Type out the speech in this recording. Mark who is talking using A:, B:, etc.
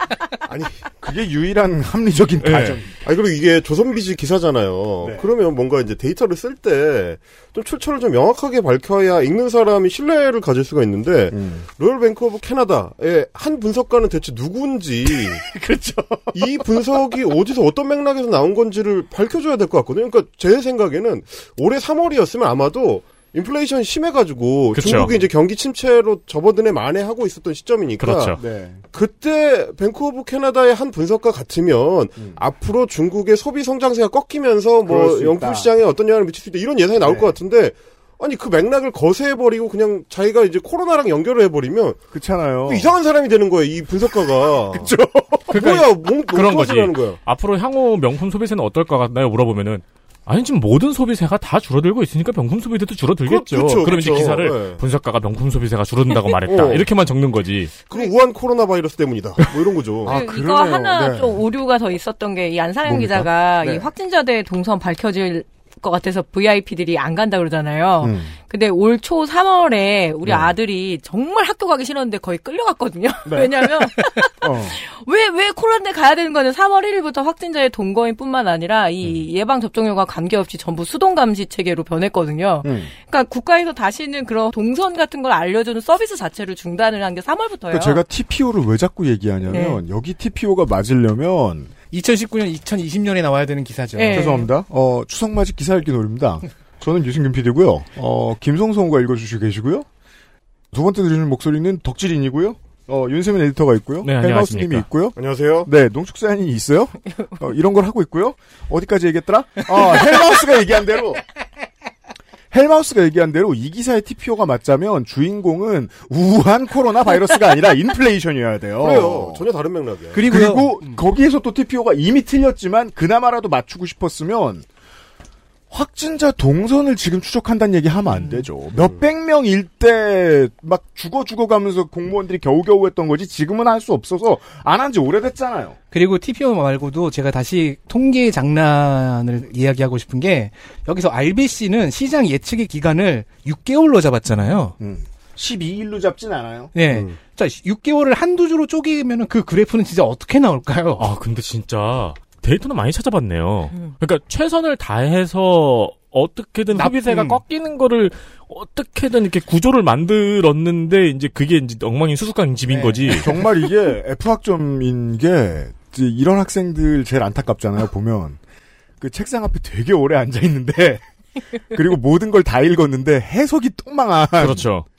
A: 그게 유일한 합리적인
B: 예.
A: 가정.
C: 아니 그리고 이게 조선비지 기사잖아요.
A: 네.
C: 그러면 뭔가 이제 데이터를 쓸 때 좀 출처를 좀 명확하게 밝혀야 읽는 사람이 신뢰를 가질 수가 있는데
B: 음.
C: 로열 뱅크 오브 캐나다의 한 분석가는 대체 누군지
A: 그렇죠.
C: 이 분석이 어디서 어떤 맥락에서 나온 건지를 밝혀줘야 될 것 같거든요. 그러니까 제 생각에는 올해 3월이었으면 아마도 인플레이션 심해가지고
B: 그쵸.
C: 중국이 이제 경기 침체로 접어드네 만에하고 있었던 시점이니까
B: 그렇죠.
A: 네.
C: 그때 뱅크 오브 캐나다의 한 분석가 같으면 앞으로 중국의 소비 성장세가 꺾이면서
A: 음. 그럴 수
C: 뭐
A: 있다.
C: 영국 시장에 어떤 영향을 미칠 수 있다 이런 예상이 나올
A: 네.
C: 것 같은데 아니 그 맥락을 거세해버리고 그냥 자기가 이제 코로나랑 연결을 해버리면
A: 그렇잖아요.
C: 또 이상한 사람이 되는 거예요 이 분석가가 그죠 뭐야 뭔
B: 그러니까 그런 거지.
C: 하는 거야
B: 앞으로 향후 명품 소비세는 어떨까 같나요? 물어보면은 아니 지금 모든 소비세가 다 줄어들고 있으니까 명품 소비세도 줄어들겠죠.
C: 그렇죠,
B: 럼 이제
C: 그렇죠.
B: 기사를
C: 네.
B: 분석가가 명품 소비세가 줄어든다고 말했다.
C: 어.
B: 이렇게만 적는 거지.
C: 그럼 우한 코로나 바이러스 때문이다 뭐 이런 거죠
A: 네. 아,
D: 그리고 이거
A: 그러네요.
D: 하나
C: 네.
D: 좀 오류가 더 있었던 게 이 안상현
B: 뭡니까?
D: 기자가
A: 네.
D: 이 확진자들의 동선 밝혀질 것 같아서 VIP들이 안 간다 그러잖아요.
A: 음.
D: 근데 올 초 3월에
A: 네.
D: 우리 아들이 정말 학교 가기 싫었는데 거의 끌려갔거든요.
A: 네.
D: 왜냐면
A: 어.
D: 왜, 왜 코로나 가야 되는 거는 3월 1일부터 확진자의 동거인 뿐만 아니라
A: 음.
D: 이 예방접종률과 관계없이 전부 수동감시 체계로 변했거든요.
A: 음.
D: 그러니까 국가에서 다시는 그런 동선 같은 걸 알려주는 서비스 자체를 중단을 한 게 3월부터예요.
A: 그러니까 제가 TPO를 왜 자꾸 얘기하냐면
E: 네.
A: 여기 TPO가 맞으려면
E: 2019년, 2020년에 나와야 되는 기사죠.
B: 예.
D: 네.
A: 죄송합니다. 어, 추석 맞이 기사 읽기 놀입니다. 저는 유승균 PD고요. 어, 김성성과 읽어주시고 계시고요. 두 번째 들으시는 목소리는 덕질인이고요. 어, 윤세민 에디터가 있고요.
B: 네,
A: 헬마우스님이
B: 안녕하십니까.
A: 있고요.
C: 안녕하세요
A: 네, 농축산인이 있어요. 어, 이런 걸 하고 있고요. 어디까지 얘기했더라?
C: 아,
A: 어, 헬마우스가 얘기한 대로. 헬마우스가 얘기한 대로 이 기사의 TPO가 맞자면 주인공은 우한 코로나 바이러스가 아니라 인플레이션이어야 돼요.
C: 그래요 전혀 다른 맥락이야
E: 그리고요.
A: 그리고
B: 음.
A: 거기에서 또 TPO가 이미 틀렸지만 그나마라도 맞추고 싶었으면 확진자 동선을 지금 추적한다는 얘기 하면
B: 음.
A: 안 되죠. 몇백 명일 때 막 죽어 죽어가면서 공무원들이 겨우겨우 했던 거지 지금은 할 수 없어서 안 한 지 오래됐잖아요.
E: 그리고 TPO 말고도 제가 다시 통계 장난을 이야기하고 싶은 게 여기서 RBC는 시장 예측의 기간을 6개월로 잡았잖아요.
A: 12일로 잡진 않아요.
E: 네. 자, 6개월을 한두 주로 쪼개면 그 그래프는 진짜 어떻게 나올까요?
B: 아 근데 진짜 데이터는 많이 찾아봤네요.
A: 음.
B: 그러니까 최선을 다해서 어떻게든
E: 나-
B: 소비세가
E: 음.
B: 꺾이는 거를 어떻게든 이렇게 구조를 만들었는데 이제 그게 이제 엉망인 수수깡 집인
E: 네.
B: 거지.
A: 정말 이게 F학점인 게 이제 이런 학생들 제일 안타깝잖아요. 보면 그 책상 앞에 되게 오래 앉아 있는데 그리고 모든 걸 다 읽었는데 해석이 똥망한
B: 그렇죠.